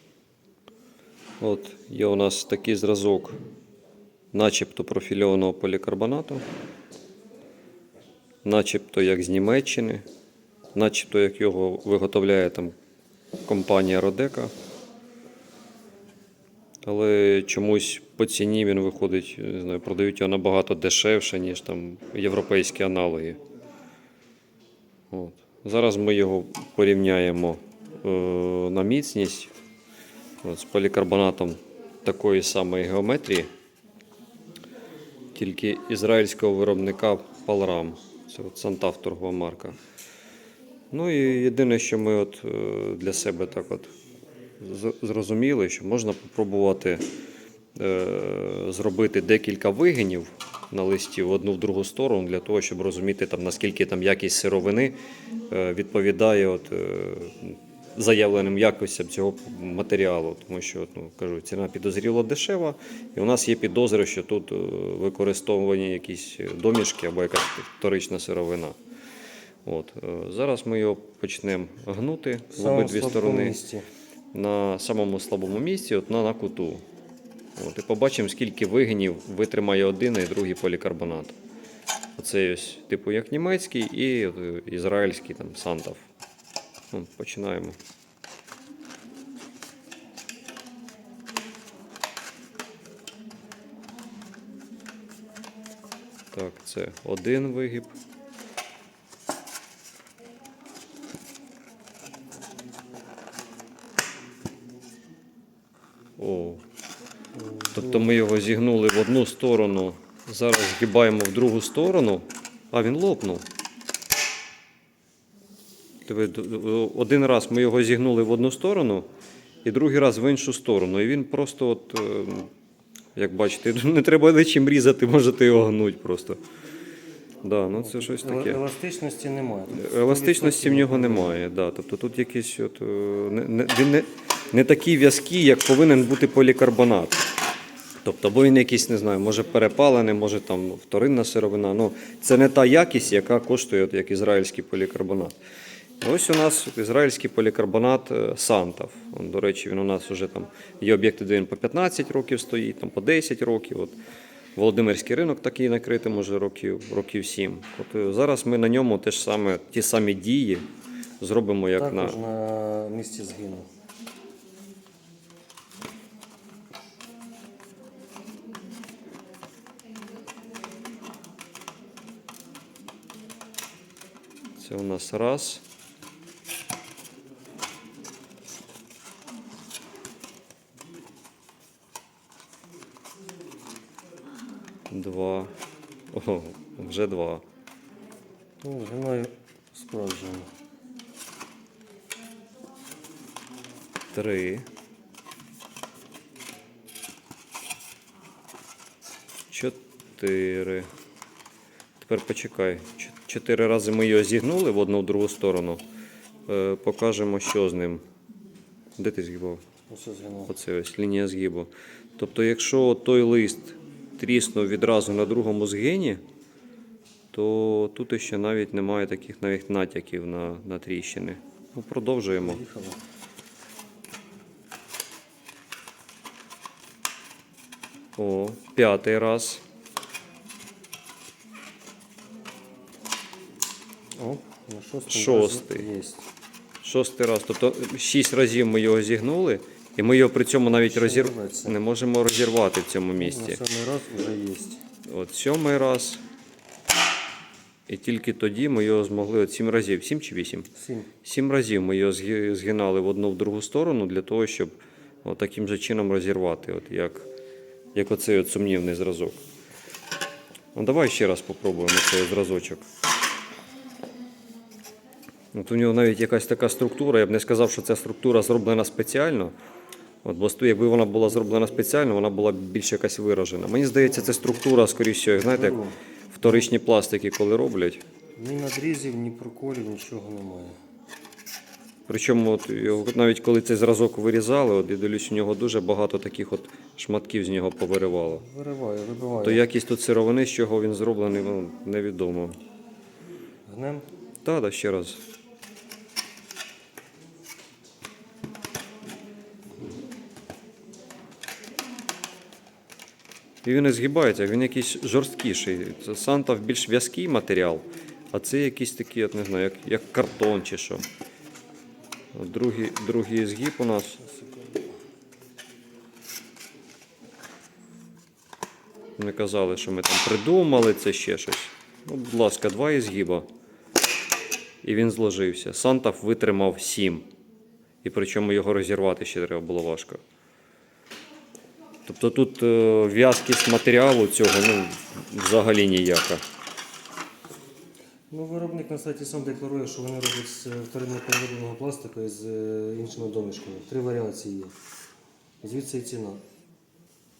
От є у нас такий зразок, начебто профільованого полікарбонату, начебто як з Німеччини, начебто як його виготовляє там компанія Родека. Але чомусь по ціні він виходить, не знаю, продають його набагато дешевше, ніж там європейські аналоги. От. Зараз ми його порівняємо на міцність з полікарбонатом такої самої геометрії, тільки ізраїльського виробника Palram. Це от Сантав торгова марка. Ну і єдине, що ми от, е, для себе так от зрозуміли, що можна спробувати е, зробити декілька вигинів на листі в одну в другу сторону для того, щоб розуміти там наскільки там якість сировини е, відповідає от, е, заявленим якостям цього матеріалу. Тому що ну, кажу, ціна підозріло дешева, і у нас є підозри, що тут е, використовувані якісь домішки або якась вторична сировина. От, е, зараз ми його почнемо гнути в обидві сторони місці. на самому слабому місці, от на, на куту. От, і побачимо, скільки вигинів витримає один і другий полікарбонат. Оце ось, типу, як німецький і е, ізраїльський там Сантав. Ну, починаємо. Так, це один вигиб. О. Тобто ми його зігнули в одну сторону, зараз згибаємо в другу сторону, а він лопнув. Один раз ми його зігнули в одну сторону, і другий раз в іншу сторону. І він просто, от, е, як бачите, не треба нічим різати, можете його гнути просто. Да, ну це щось таке. Еластичності немає. Еластичності в нього немає. Да. Тобто тут якийсь от, е, не, не, він не, не такий в'язкий, як повинен бути полікарбонат. Тобто, або він якийсь, не знаю, може перепалений, може там вторинна сировина. Ну, це не та якість, яка коштує, от, як ізраїльський полікарбонат. Ось у нас ізраїльський полікарбонат е, Сантав. Он, До речі, він у нас вже там є об'єкти, де він по 15 років стоїть, там по 10 років. От. Володимирський ринок такий накритий, може років, років 7. От е, зараз ми на ньому теж саме, ті самі дії зробимо як на. Також на місці згину. Це у нас раз. Два. О, вже два. Ну, згинаю справжньому. Три. Чотири. Тепер почекай. Чо- Чотири рази ми його зігнули в одну в другу сторону. Е, покажемо, що з ним. Де ти згибав? Ось згинув. Оце ось лінія згибу. Тобто, якщо той лист тріснув відразу на другому згині, то тут ще навіть немає таких навіть натяків на, на тріщини. Ну, продовжуємо. О, п'ятий раз. О, на Шостий. Є. Шостий раз. Тобто шість разів ми його зігнули, і ми його при цьому навіть розір... не можемо розірвати в цьому На місці. сьомий раз вже є. От сьомий раз. І тільки тоді ми його змогли от сім разів. Сім чи вісім? Сім. Сім разів ми його згинали в одну в другу сторону для того, щоб от таким же чином розірвати, от як, як оцей от сумнівний зразок. Ну, давай ще раз спробуємо цей зразочок. От у нього навіть якась така структура, я б не сказав, що ця структура зроблена спеціально. От, бо якби вона була зроблена спеціально, вона була більш якась виражена. Мені здається, це структура, скоріше, знаєте, як вторичні пластики, коли роблять. Ні надрізів, ні проколів, нічого немає. Причому от його, навіть коли цей зразок вирізали, от, я дивлюсь, у нього дуже багато таких от шматків з нього повиривало. Вириваю, вибиваю. То якість тут сировини, з чого він зроблений, ну, невідомо. Гнем. Та, да, ще раз. І він не згибається, він якийсь жорсткіший. Це Сантав більш в'язкий матеріал, а це якийсь такий, от не знаю, як, як картон чи що. Другий, другий згиб у нас. Не казали, що ми там придумали це ще щось. Ну, будь ласка, два ізгиба. І він зложився. Сантав витримав сім. І причому його розірвати ще треба було важко. Тобто тут е, в'язкість матеріалу цього ну, взагалі ніяка. Ну, виробник на сайті сам декларує, що вони роблять з вторинно переробленого пластику з е, іншими домішками. Три варіації є. Звідси і ціна.